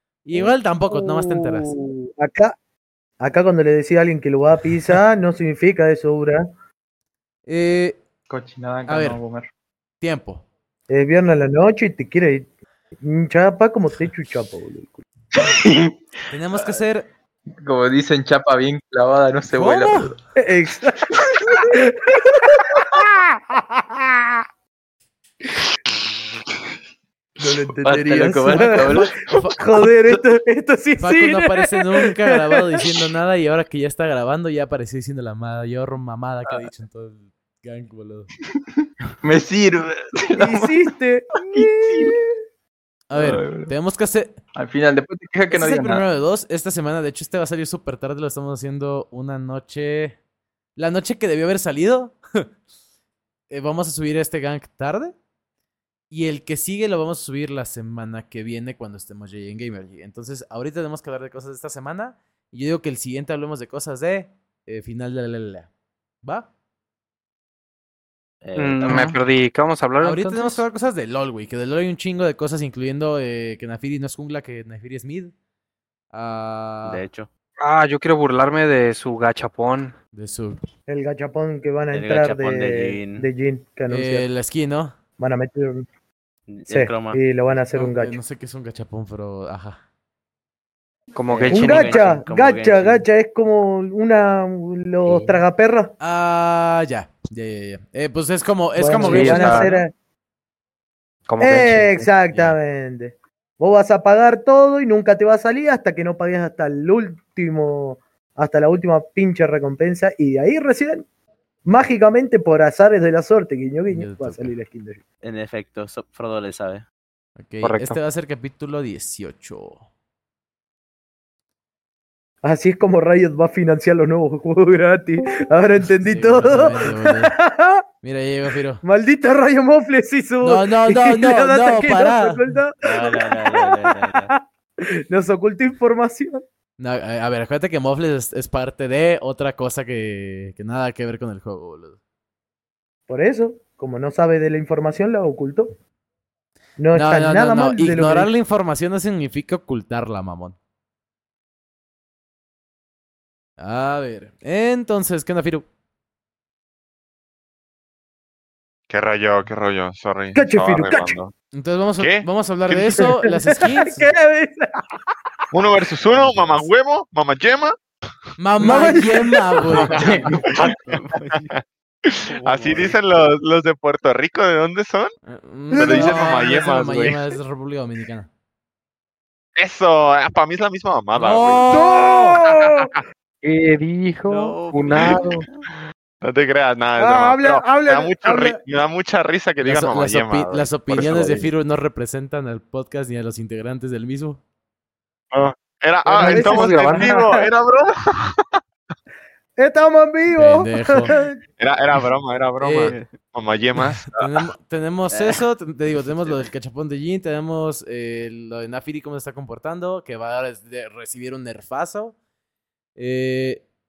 igual tampoco, nomás te enteras. Uh, Acá, acá cuando le decía a alguien que lo va a pisar, no significa eso, Ura. Eh, Cochinada A ver. no, tiempo. Es viernes a la noche y te quiere ir. Chapa como te echo chapa, boludo. Tenemos que hacer. Como dicen, chapa bien clavada, no se vuela. ¿Cómo? boludo. Exacto. No lo Basta, entenderías. loco, basta, boludo. Joder, esto, esto sí Facu sí. no aparece nunca grabado diciendo nada y ahora que ya está grabando ya apareció diciendo la mayor mamada que ha dicho en todo el gang, boludo. Me sirve. Hiciste. A ver, tenemos que hacer. Al final, después te quejas que no este es el primero nada. de dos. Esta semana, de hecho, este va a salir súper tarde. Lo estamos haciendo una noche. La noche que debió haber salido. Eh, vamos a subir este gang tarde. Y el que sigue lo vamos a subir la semana que viene cuando estemos ya en Gamergy. Entonces, ahorita tenemos que hablar de cosas de esta semana. Y yo digo que el siguiente hablemos de cosas de eh, final de la, la, la. ¿Va? Eh, Mm, no. me perdí. ¿Qué vamos a hablar Ahorita entonces? tenemos que hablar cosas de LOL, güey. Que de LOL hay un chingo de cosas, incluyendo eh, que Nafiri no es jungla, que Nafiri es mid. Ah, De hecho, Ah, yo quiero burlarme de su gachapón. de su. El gachapón que van a El entrar de, de Jin. de Jin, que eh, la skin, ¿no? Van a meter Sí, croma. y lo van a hacer No, un eh, gacho. No sé qué es un gachapón, pero ajá. Como Eh, Un gacha, como gacha, Genshin. gacha, es como una. Los Sí. tragaperras. Ah, ya. Ya, ya, ya. Eh, pues es como. Es Bueno, como sí, van a hacer. Como Genshin. Exactamente. Vos vas a pagar todo y nunca te va a salir hasta que no pagues hasta el último, hasta la última pinche recompensa y de ahí recién, mágicamente por azares de la suerte, guiño guiño, va a salir la skin de En efecto, so- Frodo le sabe. Correcto. Este va a ser capítulo 18. Así es como Riot va a financiar los nuevos juegos gratis. Ahora entendí Sí, todo. Mira, llegó Firo. Maldita Rayo Mofles hizo. No, no, no, no, no, pará. Nos ocultó, No, no, no, no, no, no, no. nos ocultó información. No, a ver, acuérdate que Mofles es, es parte de otra cosa que, que nada que ver con el juego, boludo. Por eso, como no sabe de la información, la ocultó. No, No, está no, nada no, no. mal de lo que Ignorar la información no significa ocultarla, mamón. A ver, entonces, ¿qué onda, Firu? ¿Qué rollo? ¿Qué rollo? Sorry. Cache, Firu, cache. Entonces vamos a, ¿Qué? vamos a hablar ¿Qué de eso, las skins. ¿Qué? Uno versus uno, mamá huevo, mamá yema. Mamá yema, güey. Así dicen los, los de Puerto Rico, ¿de dónde son? Pero dicen no, mamayemas, no es güey. mamayema, es República Dominicana. Eso, para mí es la misma mamada, güey. ¡No! ¿Qué dijo? No, Funado. No te creas nada. Ah, broma, habla- habla- me, da mucha habla- ri- me da mucha risa que digan mamá las yema. opi- las opiniones de. Firu no representan al podcast ni a los integrantes del mismo. Era, ah, estamos en vivo, era broma. Estamos en vivo. Pendejo. Era, era broma, era broma. Eh, Mamá yemas. tenemos, tenemos eso, te, digo, tenemos lo del cachapón de Jin, tenemos eh, lo de Nafiri, cómo se está comportando, que va a recibir un nerfazo. Eh,